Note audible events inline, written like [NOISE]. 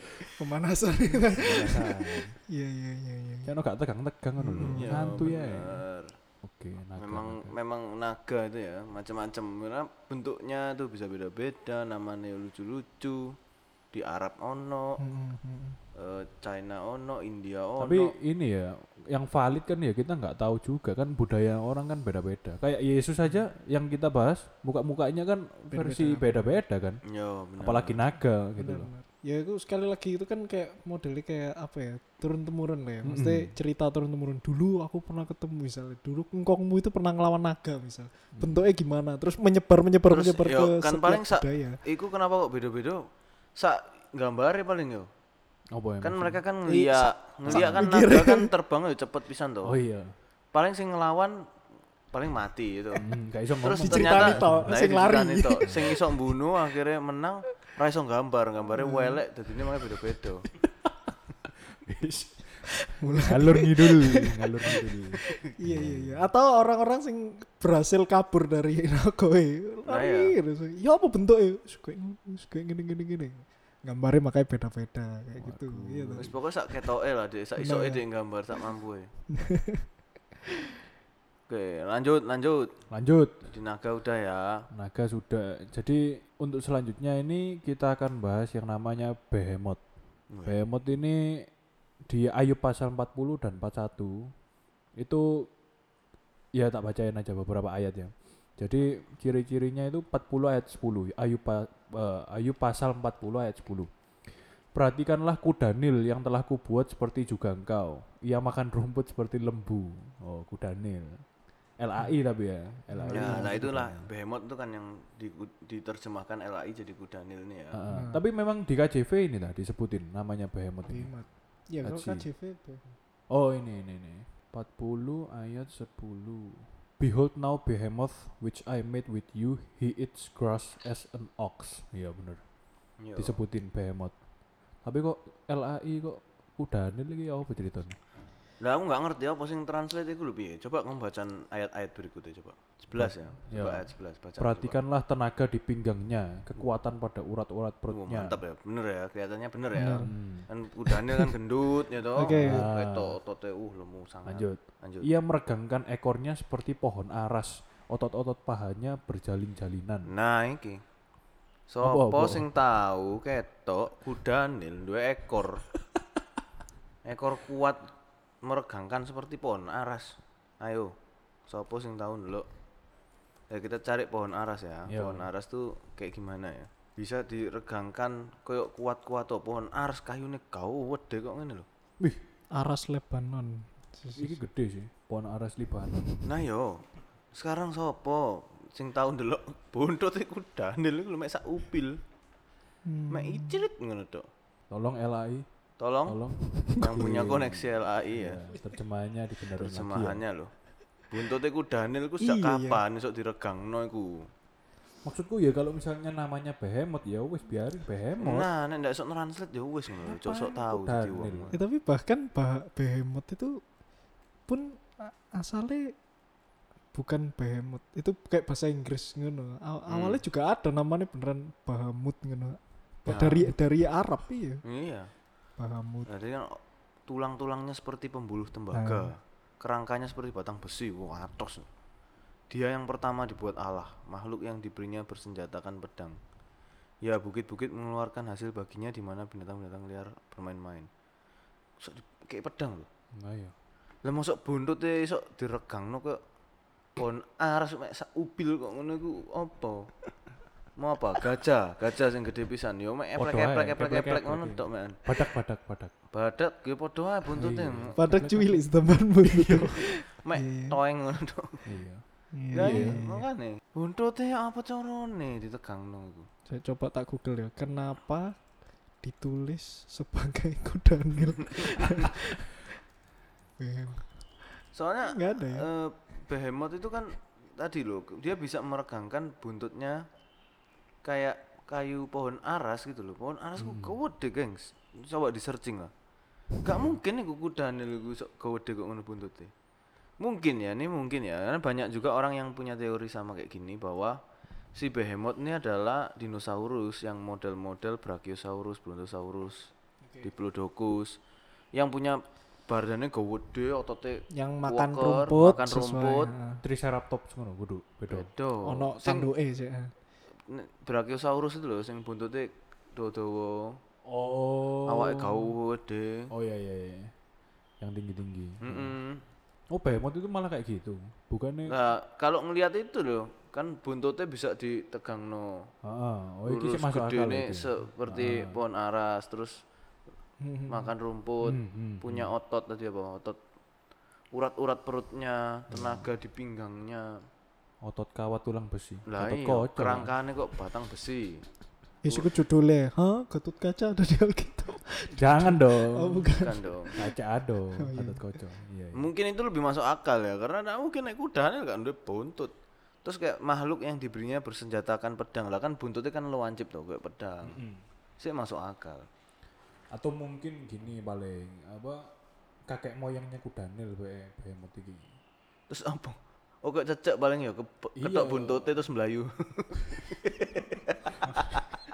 Pemanasan iya iya iya iya Kan gak tegang-tegang ngono lho. Iya, Santuy ya. bener. Oke, naga. memang naga. memang naga itu ya macam-macam karena bentuknya tuh bisa beda-beda namanya lucu-lucu di Arab ono Hmm, hmm. eh, China ono India ono Tapi ini ya, yang valid kan ya kita nggak tahu juga kan budaya orang kan beda-beda. Kayak Yesus aja yang kita bahas, muka-mukanya kan versi beda-beda kan. ya benar Apalagi naga gitu Benar, loh. benar. Ya itu sekali lagi itu kan kayak modelnya kayak apa ya turun temurun lah ya. Maksudnya cerita turun temurun dulu aku pernah ketemu misalnya dulu engkongmu itu pernah ngelawan naga misal. Bentuknya gimana? Terus menyebar menyebar Terus, menyebar yo, ke kan paling sa- budaya. Iku kenapa kok beda-beda? Sak gambarnya paling yo. Apa ya kan maksudnya? mereka kan Iya, ngeliat ngeliat kan naga kan terbang ya cepet pisan tuh Oh iya. paling sing ngelawan paling mati itu. Hmm, gak iso terus ternyata toh, nah, sing lari. toh. sing iso mbunuh akhirnya menang ra iso gambar gambarnya Hmm. welek dadine makanya beda-beda. [LAUGHS] Ngalur ngidul, [LAUGHS] ngalur ngidul. iya iya iya. Atau orang-orang sing berhasil kabur dari [LAUGHS] naga Nah, lari terus. Ya apa bentuknya? Kayak kayak gini gini gini. Gambarnya makanya beda-beda kayak gitu. Iya tuh. wis pokoknya sak ketoke lah deh sak isoke Nah. deh gambar sak mampu Oke, lanjut, lanjut. Lanjut. Di naga udah ya. Naga sudah. Jadi untuk selanjutnya ini kita akan bahas yang namanya Behemoth. Behemoth ini di Ayub pasal 40 dan 41 itu ya tak bacain aja beberapa ayat ya. Jadi ciri-cirinya itu 40 ayat 10. Ayub eh, Ayub pasal 40 ayat 10. Perhatikanlah kuda Nil yang telah kubuat seperti juga engkau. Ia makan rumput seperti lembu. Oh, kuda Nil. LAI tapi ya. LAI. Ya, nah kuda itulah Nil. behemoth itu kan yang di- diterjemahkan LAI jadi kuda Nil ini ya. Heeh. Tapi memang di KJV ini lah disebutin namanya Behemoth ini. Behemoth. ya kalau. KJV itu Oh ini ini ini 40 ayat 10 Behold now behemoth which I made with you he eats grass as an ox Iya bener Yo. disebutin behemoth Tapi kok LAI kok kuda Nil iki apa ceritanya Lah aku nggak ngerti apa sing translate itu lebih. Coba kamu bacaan ayat-ayat berikutnya coba. 11 ya. Coba Ya. ayat 11 baca. Perhatikanlah tenaga di pinggangnya kekuatan pada urat-urat Coba. Oh, perutnya mantap ya. Bener ya, kelihatannya bener ya. Hmm, Kan kuda Nil kan gendut ya toh. Oke. Ah. Itu ototnya uh lemu sangat. Lanjut Lanjut. Ia meregangkan ekornya seperti pohon aras Otot-otot pahanya berjalin-jalinan Nah, iki. Sopo apa? sing tahu ketok kuda Nil dua ekor. [LAUGHS] ekor kuat meregangkan seperti pohon aras. Ayo. Sopo sing tahu ndelok. Ya kita cari pohon aras ya. Yo. Pohon aras tuh kayak gimana ya? Bisa diregangkan koyok kuat-kuat tuh pohon aras kayune kau wede kok ngene lho. Wih Aras Lebanon ini gede sih pohon aras Libanon Nah yo. Sekarang sopo sing tahu ndelok [LAUGHS] bontot kuda Nil iku lho mek sak upil. Hmm. Mek icilit ngono tok. Tolong LAI Tolong Tolong yang punya koneksi LAI ya. Ya, terjemahannya dibenerin lagi ya. Terjemahannya loh. Buntutnya ku Daniel ku sejak Iya. kapan esok diregangno iku? Maksudku ya kalau misalnya namanya behemoth ya wis biarin behemoth. Nah, nek ndak sok translate ya wis ngono. Cok sok tahu dadi wong. Ya, tapi bahkan bah behemoth itu pun a- asalnya bukan behemoth itu kayak bahasa Inggris ngono Aw- Hmm. awalnya juga ada namanya beneran bahamut ngono Nah. dari dari Arab iya Iya. Bahamut Jadi kan tulang-tulangnya seperti pembuluh tembaga. Nah. Kerangkanya seperti batang besi. Wah, atos. Dia yang pertama dibuat Allah, makhluk yang diberinya bersenjatakan pedang. Ya, bukit-bukit mengeluarkan hasil baginya di mana binatang-binatang liar bermain-main. Di- kayak pedang loh. Nah iya. Lah mosok buntute sok diregangno ke pohon aras mek sak ubil kok ngono iku apa? Mau apa? Gajah, gajah sing gede pisan yo mek eplek eplek eplek eplek ngono tok mek. Badak badak badak. Badak ya padha ae buntute. Iya. pada cuwilik teman buntut Mek Iya. toeng ngono tok. Iya. Iya. iya, makane. Buntute apa carane ditegangno iku? saya coba tak google ya kenapa ditulis sebagai [LAUGHS] kudanil Behem- Soalnya nggak ada ya eh, behemoth itu kan tadi loh, dia bisa meregangkan buntutnya kayak kayu pohon aras gitu loh. Pohon aras ku Hmm. gede, gengs. Coba di searching lah. Gak mungkin nih kuku Daniel sok gede kok ngono buntutnya. Mungkin ya, ini mungkin ya. Karena banyak juga orang yang punya teori sama kayak gini bahwa si behemoth ini adalah dinosaurus yang model-model Brachiosaurus, Brontosaurus, Diplodocus yang punya badannya gede, ototnya yang makan Walker, rumput makan rumput. Triceratops ngono kudu beda. beda. ono Sing tanduke sih ya. Brachiosaurus itu loh sing buntutnya dawa-dawa, Oh. awake gede. Oh iya iya iya. Yang tinggi-tinggi. Mm-mm. Oh behemoth itu malah kayak gitu. Bukannya Nah, kalau ngelihat itu loh, kan buntutnya bisa ditegang no. Heeh. Oh iki sih masuk akal nih iki. seperti Ah. pohon aras, terus Hmm. makan rumput, Hmm, hmm, punya otot tadi apa? Otot urat-urat perutnya, tenaga di pinggangnya. Otot kawat tulang besi. Lah Otot iya, kocok. kerangkane kok batang besi. Wis iku judulnya, hah? Gatut kaca ada di Alkitab. Jangan dong. [LAUGHS] Oh, bukan. Kan dong. Kaca ado, Oh, iya. otot kocok. Iya. iya. Mungkin itu lebih masuk akal ya, karena nggak mungkin naik kuda kan udah buntut. Terus kayak makhluk yang diberinya bersenjatakan pedang lah kan buntutnya kan lancip tuh kayak pedang. Mm. Sih masuk akal. Atau mungkin gini paling apa kakek moyangnya kudanil be behemoth iki. Terus apa? Oh kayak cecek paling ya ke Iya. ketok buntutnya terus melayu. [LAUGHS]